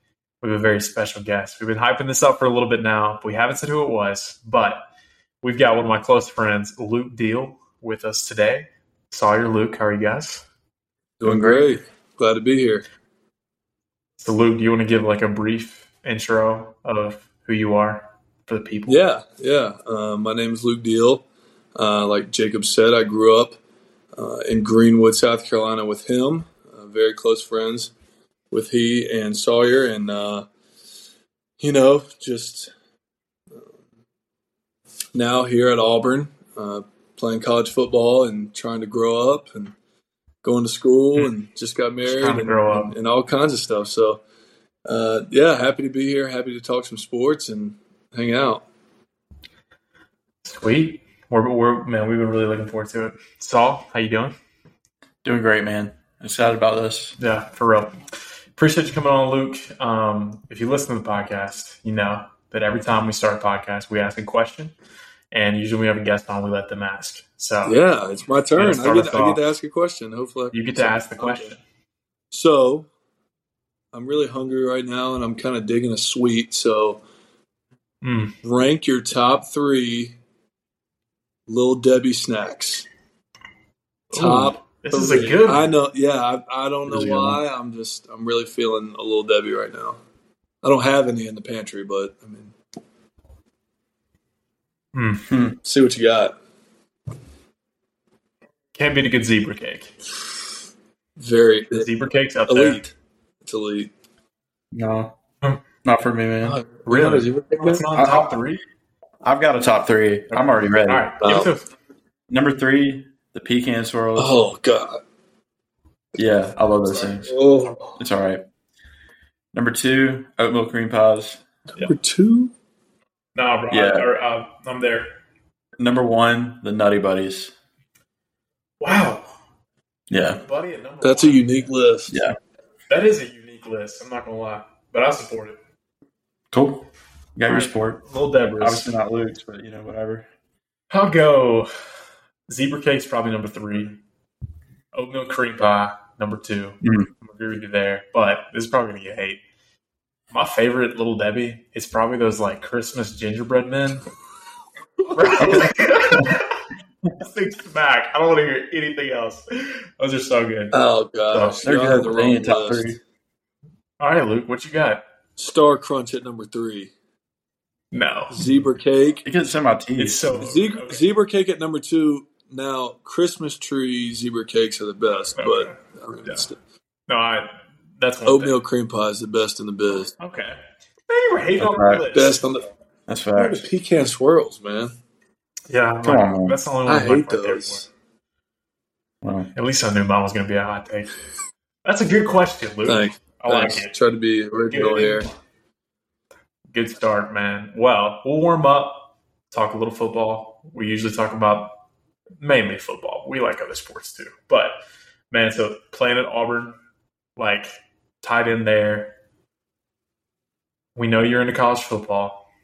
we have a very special guest. We've been hyping this up for a little bit now. But we haven't said who it was, but we've got one of my close friends, Luke Deal, with us today. Sawyer, Luke, how are you guys? Doing great. Glad to be here. So, Luke, do you want to give like a brief intro of who you are for the people? Yeah, yeah. Uh, my name is Luke Deal. Uh, like Jacob said, I grew up uh, in Greenwood, South Carolina, with him. Uh, very close friends with he and Sawyer, and uh, you know, just uh, now here at Auburn, uh, playing college football and trying to grow up and going to school, and just got married Hmm. trying to and, grow up. and, and all kinds of stuff. So, uh, yeah, happy to be here. Happy to talk some sports and hang out. Sweet. We're, we're man, we've been really looking forward to it. Saul, how you doing? Doing great, man. Excited about this. Yeah, for real. Appreciate you coming on, Luke. Um, if you listen to the podcast, you know that every time we start a podcast, we ask a question, and usually we have a guest on, we let them ask. So Yeah, it's my Yeah, turn. I start get, us I off. get to ask a question. Hopefully, I you can get say- to ask the question. So, I'm really hungry right now, and I'm kind of digging a sweet. So, Mm, rank your top three Little Debbie snacks. Top. this is a good. I One. know. Yeah, I, I don't This is a know good why. I'm just. I'm really feeling a Little Debbie right now. I don't have any in the pantry, but I mean, Mm, see what you got. can't beat a good zebra cake. Very The zebra cake's up there. elite. It's elite. No, Hmm. not for me, Oh, man. Really? It's not I- top three. I've got a top three. I'm already All ready. right, give it to us. Number three, the pecan swirls. Oh God. Yeah, I love those things. Oh, It's all right. Number two, oat milk cream pies. number two. Nah, bro. Yeah. I, or, uh, I'm there. Number one, the Nutty Buddies. Wow, Yeah, buddy. At number That's a one. unique list. Yeah. That is a unique list. I'm not gonna lie, but I support it. cool. Got your sport. Little Deborah's. Obviously not Luke's, but you know whatever. I'll go. Zebra cake's probably number three. Oatmeal cream pie number two. Mm-hmm. Mm. I'm agree with you there, but this is probably gonna get hate. My favorite Little Debbie is probably those like Christmas gingerbread men. Bro, Six smack. I don't want to hear anything else. Those are so good. Oh gosh, They're y'all had good. the but They wrong ain't top list. three. All right, Luke, what you got? Star Crunch at number three. No, Zebra Cake. It gets in my teeth. it's so Ze- okay. Zebra Cake at number two. Now, Christmas tree zebra cakes are the best, Okay. but I mean, it's- no. I, that's one oatmeal cream pie is the best in the biz. Thing. Okay, man, you were hating on Alright. the list. Best on the, That's Look at facts. the pecan swirls, man. Yeah, I'm Come like, on, man. that's the only one I I'm like hate right there those. Wow. for. At least I knew mine was going to be a hot take. That's a good question, Luke. Thanks. I like Thanks. it. Try to be original Good. here. Good start, man. Well, we'll warm up, talk a little football. We usually talk about mainly football. We like other sports too, but man, so playing at Auburn, like tied in there. We know you're into college football.